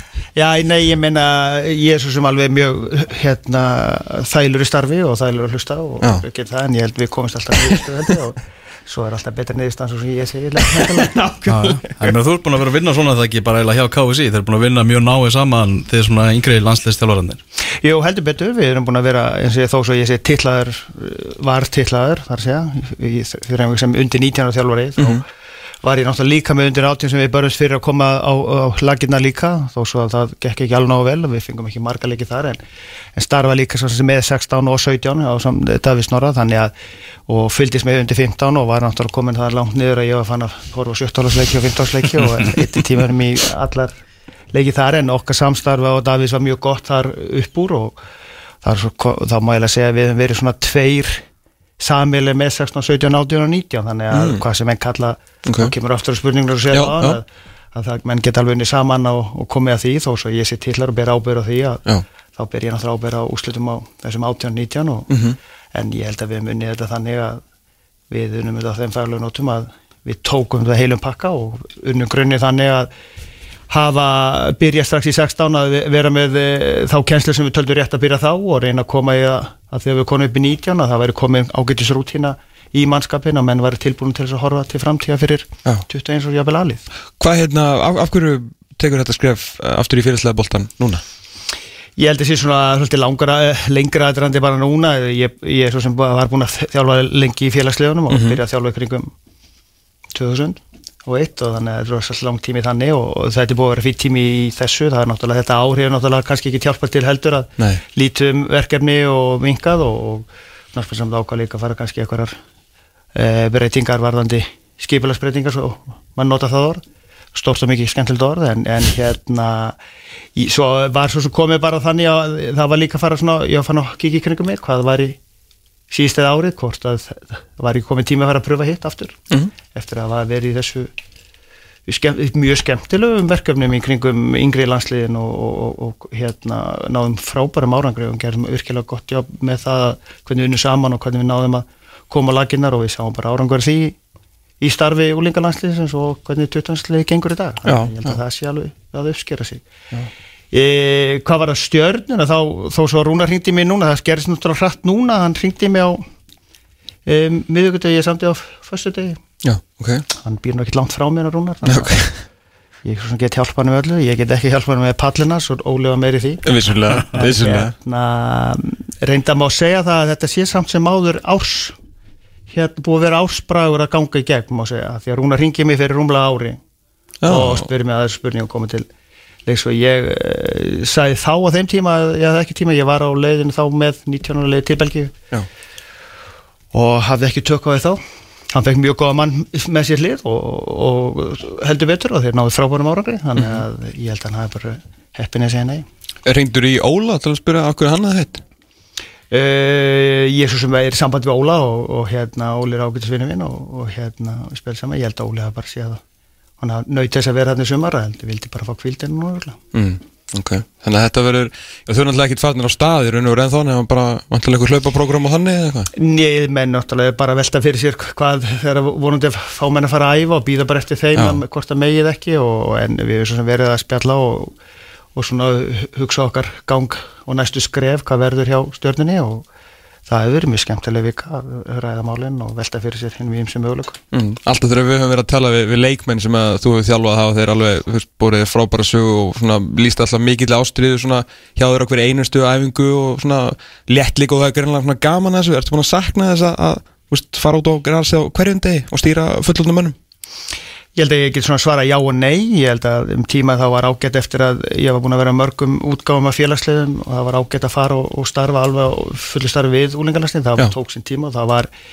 Já, nei, ég meina, ég er svo sem alveg mjög hérna, þælur í starfi og þælur að hlusta og. Já. það, en ég held við komumst alltaf held ég, og svo er alltaf betra niðurstaðan svo sem ég segi Þú ert búin að vera að vinna svona það ekki bara eiginlega hjá KSI Þeir eru búin að vinna mjög náið saman þeir svona yngri landsliðstjálfarandir Jú, heldur betur, við erum búin að vera eins og ég þó svo ég sé titlaður var titlaður, þar sé ég fyrir einhver sem undir 19 ára þjálfari þá var ég náttúrulega líka með undir 18 sem við börjumst fyrir að koma á, á lagirna líka þó svo að það gekk ekki alveg nógu vel og við fengum ekki marga leiki þar en, en starfa líka með 16 og 17 á Davís Norra að og fylgdist með undir 15 og var náttúrulega komin það langt niður að ég var fann að horfa á 17 leiki og 15 leiki og eitt í tímarum í allar leiki þar en okkar samstarfa og Davís var mjög gott þar upp úr og svo, þá má ég alveg segja að við höfum verið svona tveir samileg með 16, 17, 18 og 19 þannig að hvað sem menn kalla Ok. og kemur aftur spurningur og segja Já, já. að, að það menn geta alveg unni saman og, og komið að því þó svo ég sé tillar og ber ábyrð á því að Já. þá ber ég náttúrulega ábyrð á úrslutum á þessum 18, 19 og, Mhm. en ég held að við munið þetta þannig að við unnum þetta á þeim faglega nótum að við tókum það heilum pakka og unnum grunni þannig að hafa byrja strax í 16 að vera með e, þá kenslu sem við töldum rétt að byrja þá og reyna að koma í að, að þegar við komum upp í 19 að það væri komið ágætisrútína í mannskapin og menn væri tilbúin til að horfa til framtíða fyrir Já. 21 og jafnvel alið. Hvað hérna, af, af hverju tekur þetta skref eh, aftur í fyrirslega boltan núna? Ég held að sé svona eh, lengra aðrandi bara núna ég, ég er svo sem var búin að þjálfa lengi í félagslegunum og byrja að þjálfa kringum 2000 og eitt og þannig að það er rosalega lang tími þannig og, og þetta er búið að vera fýtt tími í þessu það er náttúrulega þetta áhrif náttúrulega kannski ekki hjálpað til heldur að Nei. lítum verkefni og minkað og, og náttúrulega samt ákvað líka að fara kannski eitthvað e, breytingar varðandi skipulagsbreytingar svo mann nota það orð stórt og mikið skemmtilegt orð en, en hérna í, svo var svo sem komið bara þannig að það var líka að fara svona, ég fann að kikið kringum mig hvað var í síðstæð árið hvort að það var ekki komið tími að fara að pröfa hitt aftur Mhm. eftir að hafa verið í þessu skemm, mjög skemmtilegum verkefnum í kringum yngri landsliðin og, og, og, og hérna náðum frábærum árangri og gerðum virkilega gott jobb með það hvernig við unnum saman og hvernig við náðum að koma laginnar og við sáum bara árangur því í starfi úlingalandsliðsins og hvernig 20. gengur í dag Já, ég held að það sé alveg að uppskera sig e, hvað var það stjörnuna? Þá, þó svo Rúnar hringdi mig núna það skerist náttúrulega hratt núna hann hringdi mig á um, miðugudegi samt á föstudegi. Já, ok. Hann býr nú ekkert langt frá mér að Rúnar þannig Ok, að ég get hjálpa hann með öllu ég get ekki hjálpa hann með pallina svo ólega meiri því. Vissulega, vissulega. hérna, reynda má segja það að þetta sé samt sem áður árs hérna búið að vera ársbragur að ganga í gegn má segja, því að Rúnar ringi mig fyrir rúmlega ári Já. og spyrir mig að leiks og ég uh, sagði þá á þeim tíma, hafði ekki tíma ég var á leiðinu þá með 19. leið til Belgíu. Já. og hafði ekki tök á því þá. Hann fekk mjög góða mann með sér hlið og, og heldur betur og þeir náðu frábærum árangri þannig að ég held að hann hafi bara heppin að segja nei. Ringdur í Óla til að spyrja okkur hann að þetta Uh, ég er svo sem er í sambandi við Óla og, og hérna Óli er ágætisvinni minn og, og hérna við spilum saman, ég held að Óli hafa bara séð það hann naut þess að vera þarna í sumar en ég vildi bara fá kvildinu nú örugglega. mm, Ok, þannig að þetta verður Þau eru náttúrulega ekkert farnir á staði raun og reyn þá nefnum bara vantilega eitthvað hlaupaprógram á þannig eða eitthvað? Nei, menn náttúrulega bara velta fyrir sér hvað þegar vonandi að fá menn að fara að æfa og býða bara eftir þeim að, hvort það megið ekki og, en við erum verið að spjalla og, og svona hugsa okkar gang og næstu skref hvað verður hjá stjörnunni og það hefur verið mjög skemmtileg vika að ræða málinn og velta fyrir sér hinn við sem möguleik mm, Alltaf þegar við höfum verið að tala við, við leikmenn sem að þú hefur þjálfað hafa þeir alveg veist, búið frábæra sögu og svona líst alltaf mikill ástriðu svona hjá þeir okkur einustu æfingu og svona létt líka og það er greinlega gaman að þessu Ertu búin að sakna þess að, að fara út og græða sig á hverjum degi og stýra fullotnum mönnum? Ég held að ég get svona svara já og nei, ég held að um tíma þá var ágætt eftir að ég var búin að vera mörgum útgáfum af félagsliðum og það var ágætt að fara og, og starfa alveg á fullu starfi við úlingarlastin, það Já. tók sinn tíma og það var,